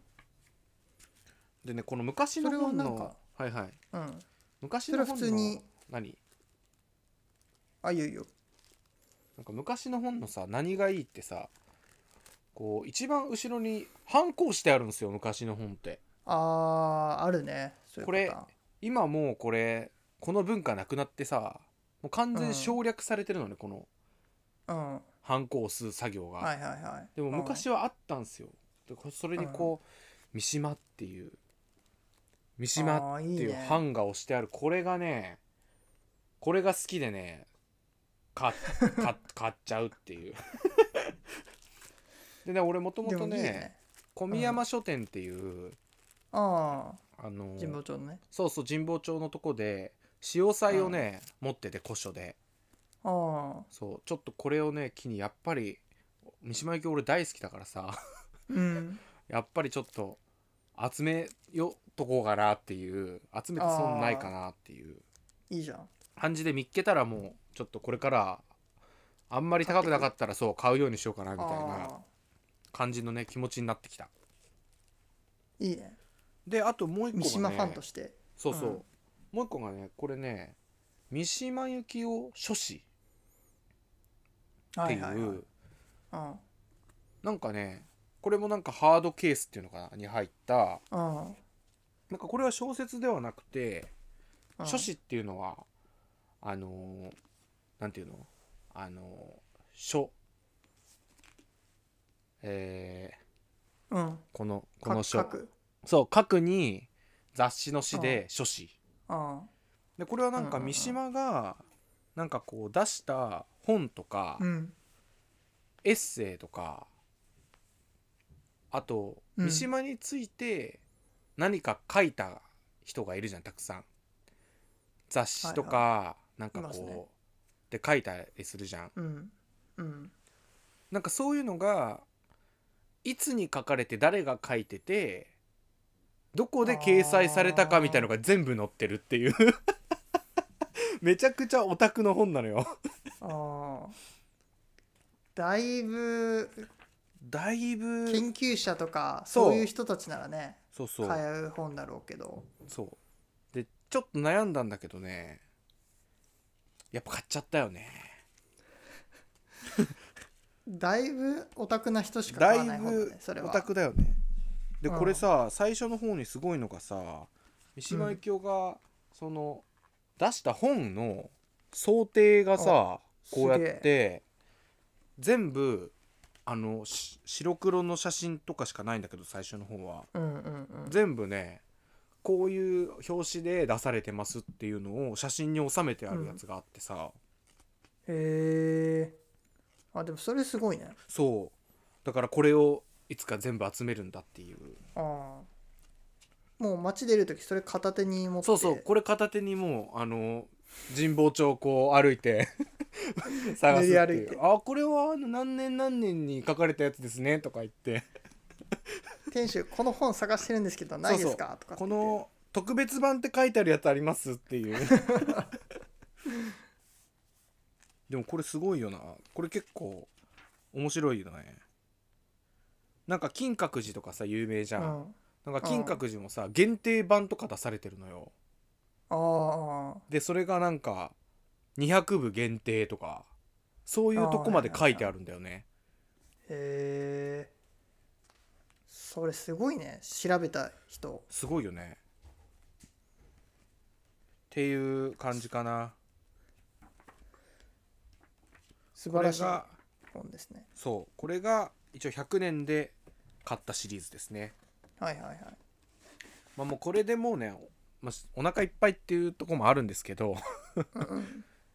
でねこの昔のそれは本なのんかはいはいうん昔それのは本普の通に何あいいよいいよなんか昔の本のさ何がいいってさこう一番後ろに反抗してあるんですよ昔の本ってあーあるねそういうこれパターン今もうこれこの文化なくなってさもう完全に省略されてるのね、このうん反抗する作業が、はいはいはいでも昔ははあったんですよでこそれにこう、三島っていう三島っていう版画をしてあるこれがねこれが好きでね 買っ買っ買っちゃうっていうでね俺もともでともいいねね小宮山書店っていう、ああのあ神保町のねそうそう神保町のとこで潮祭をね、持ってて古書でああそうちょっとこれをね機にやっぱり三島由紀夫俺大好きだからさうんやっぱりちょっと集めよとこうかなっていう集めて損ないかなっていういいじゃん感じで見っけたらもうちょっとこれからあんまり高くなかったらそう買うようにしようかなみたいなあ感じのね気持ちになってきたーいいねであともう一個が、ね、三島ファンとしてそうそう、うんもう一個がねこれね三島由紀夫書士っはてい、いうはいはいうんあなんかねこれもなんかハードケースっていうのかなに入ったあなんかこれは小説ではなくてうん書士っていうのはあのーなんていうのあのー書えーうんこのこのか書書くそう書くに雑誌の詩で書士あでこれはなんかうんうんうん三島がなんかこう出した本とかあうんエッセイとかあとうん三島について何か書いた人がいるじゃんたくさん雑誌とか、なんかいますねこう、で書いたりするじゃんうんうんなんかそういうのがいつに書かれて誰が書いててどこで掲載されたかみたいのが全部載ってるっていう めちゃくちゃオタクの本なのよああだいぶだいぶ研究者とかそうそういう人たちならねそうそ買うう本だろうけどそうでちょっと悩んだんだけどねやっぱ買っちゃったよねだいぶオタクな人しかだ買わないい本だぶねそれオはタクだよねでうんこれさ最初の方にすごいのがさ三島由紀夫がその出した本の想定がさこうやっすげて全部あのし白黒の写真とかしかないんだけど最初の方はうんうんうん全部ねこういう表紙で出されてますっていうのを写真に収めてあるやつがあってさ、へえあでもそれすごいねそうだからこれをいつか全部集めるんだっていうああもう街出る時それ片手に持ってそうそうこれ片手にもうあの神保町をこう歩い て探すっ練てり歩いいうてあこれは何年何年に書かれたやつですねとか言って店主この本探してるんですけどないですかとかって言こっての特別版って書いてあるやつありますっていう でもこれすごいよなこれ結構面白いよねなんか金閣寺とかさ有名じゃん、うんなんか金閣寺もさ限定版とか出されてるのよああああでそれがなんか200部限定とかそういうとこまで書いてあるんだよねへえそれすごいね調べた人すごいよねっていう感じかな素こ晴れらしいが本ですねそうこれが一応100年で買ったシリーズですねはいはいはいまあもうこれでもうねお,、まあ、お腹いっぱいっていうとこもあるんですけど